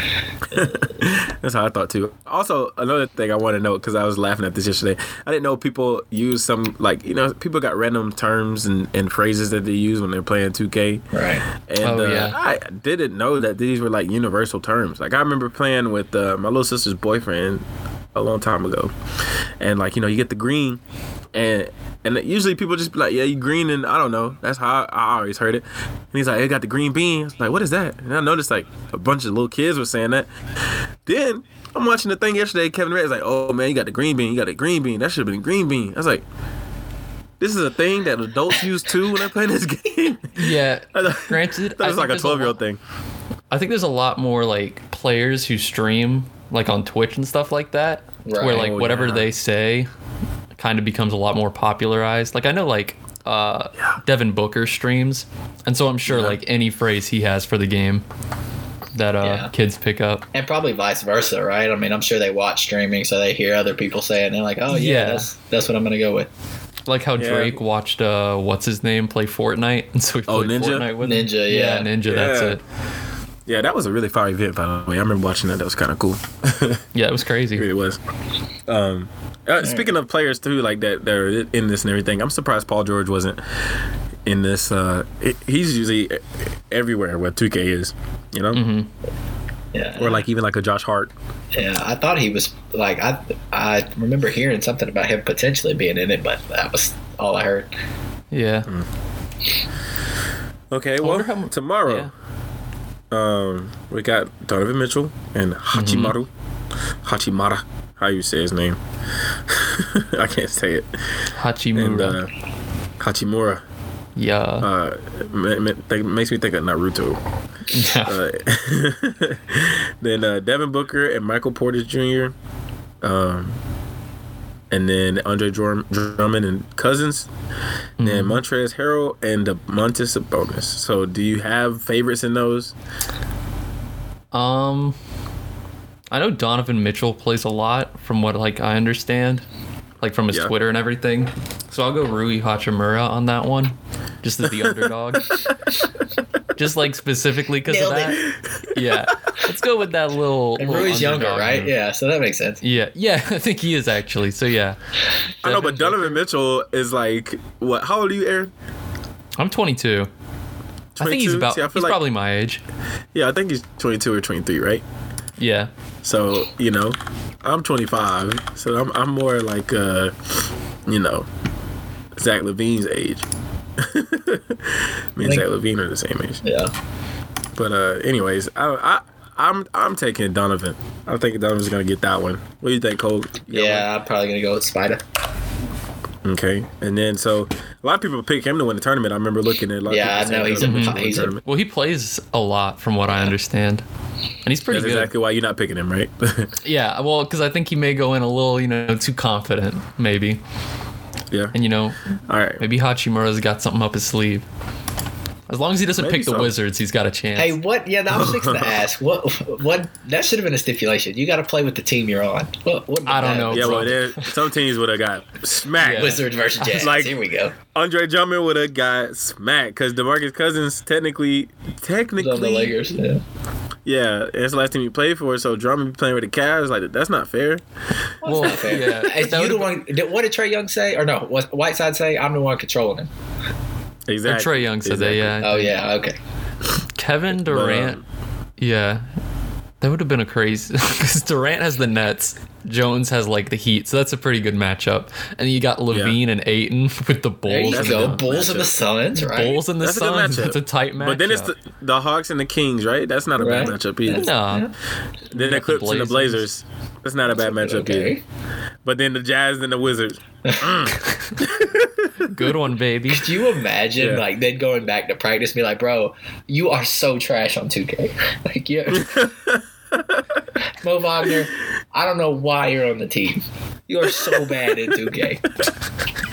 That's how I thought too. Also, another thing I want to note because I was laughing at this yesterday. I didn't know people use some like you know people got random terms and, and phrases that they use when they're playing 2K. Right. And Oh, uh, yeah. I didn't know that these were like universal terms. Like I remember playing with uh, my little sister's boyfriend a long time ago, and like you know you get the green, and And usually people just be like, yeah, you green and I don't know. That's how I, I always heard it. And he's like, it got the green bean. I was like, what is that? And I noticed like a bunch of little kids were saying that. Then I'm watching the thing yesterday. Kevin Durant's like, oh man, you got the green bean. You got the green bean. That should have been green bean. I was like, this is a thing that adults use too when they're playing this game. Yeah. Granted, That was like a 12 year old thing. I think there's a lot more like players who stream like on Twitch and stuff like that, to where like Oh, whatever yeah. they say kind of becomes a lot more popularized. Like I know like uh, Devin Booker streams, and so I'm sure Yeah. like any phrase he has for the game that uh, Yeah. kids pick up. And probably vice versa, right? I mean, I'm sure they watch streaming, so they hear other people say it, and they're like, "Oh yeah, Yeah. that's that's what I'm gonna go with." Like how Yeah. Drake watched uh, what's his name play Fortnite, and so he Oh, played Ninja? Fortnite with Ninja, yeah. Ninja. That's it. Yeah, that was a really fire event, by the way. I remember watching that. That was kind of cool. Yeah, it was crazy. It was. Um, uh, speaking of players too, like that, that are in this and everything. I'm surprised Paul George wasn't in this. Uh, it, he's usually everywhere where 2K is, you know, hmm Yeah. or like even like a Josh Hart. yeah, I thought he was like I I remember hearing something about him potentially being in it, but that was all I heard. Yeah. Okay, wonder well how mu- tomorrow, um, we got Donovan Mitchell and Hachimaru, Hachimara. How you say his name? I can't say it. Hachimura. And uh, Hachimura. yeah. Uh, ma- ma- makes me think of Naruto. yeah. Uh, then uh, Devin Booker and Michael Porter Jr. Um, and then Andre Drum- Drummond and Cousins. Then Montrezl Harrell and the Montes Sabonis. So, do you have favorites in those? Um, I know Donovan Mitchell plays a lot, from what like I understand, like from his Yeah. Twitter and everything. So I'll go Rui Hachimura on that one, just as the underdog. just like specifically because of Nailed that. Yeah, let's go with that little. And little Rui's younger, underdog right? move. Yeah, so that makes sense. Yeah, yeah, I think he is actually. So yeah, I know, but Devin Donovan Mitchell is like, what? How old are you, Aaron? I'm 22. I think he's about. See, he's like- probably my age. Yeah, I think he's 22 or 23, right? Yeah. So, you know, I'm 25. So I'm, I'm more like, uh, you know, Zach LaVine's age. Me and Think- Zach LaVine are the same age. Yeah. But uh, anyways, I, I I'm I'm taking Donovan. I think Donovan's gonna get that one. What do you think, Cole? You got Yeah, I'm probably gonna go with Spider. Okay. And then so a lot of people pick him to win the tournament. I remember looking at a lot of Yeah, people I know, he's a- Donovan should he's the tournament. Well, he plays a lot, from what I understand, and he's pretty That's good. exactly why you're not picking him, right? Yeah, well, because I think he may go in a little, you know, too confident, maybe. Yeah. And you know, All right. maybe Hachimura's got something up his sleeve. As long as he doesn't Maybe pick the. Wizards, he's got a chance. Hey, what? Yeah, I was fixing to ask. What? What? That should have been a stipulation. You got to play with the team you're on. What? what I don't know. Yeah, well, there, some teams would have got smacked. Yeah. Wizards versus Jazz. Like- Here we go. Andre Drummond would have got smacked because Demarcus Cousins technically, technically, On the technically, Lakers. Yeah. yeah, it's the last team he played for. So Drummond playing with the Cavs, like that's not fair. well, Not fair. yeah. You the one. did- What did Trae Young say? Or no? What Whiteside say? I'm the one controlling him. Exactly. Trae Young said that, yeah. Oh yeah. Okay. Kevin Durant, um, yeah. That would have been a crazy because Durant has the Nets, Jones has like the Heat, so that's a pretty good matchup. And you got LaVine and Ayton with the Bulls. There you Bulls. That's go. Bulls and the. Suns. Right. Bulls and the That's a good Suns. matchup. It's a tight matchup. But then it's the, the Hawks and the Kings, right? That's not a bad matchup either. no. Then the got the Clips and the Blazers. Blazers. That's not a bad matchup Okay. either. But then the Jazz and the Wizards. Good one, baby. Could you imagine Yeah. like then going back to practice, be like, bro, you are so trash on 2K. like you Mo Wagner, I don't know why you're on the team. You are so bad in 2K.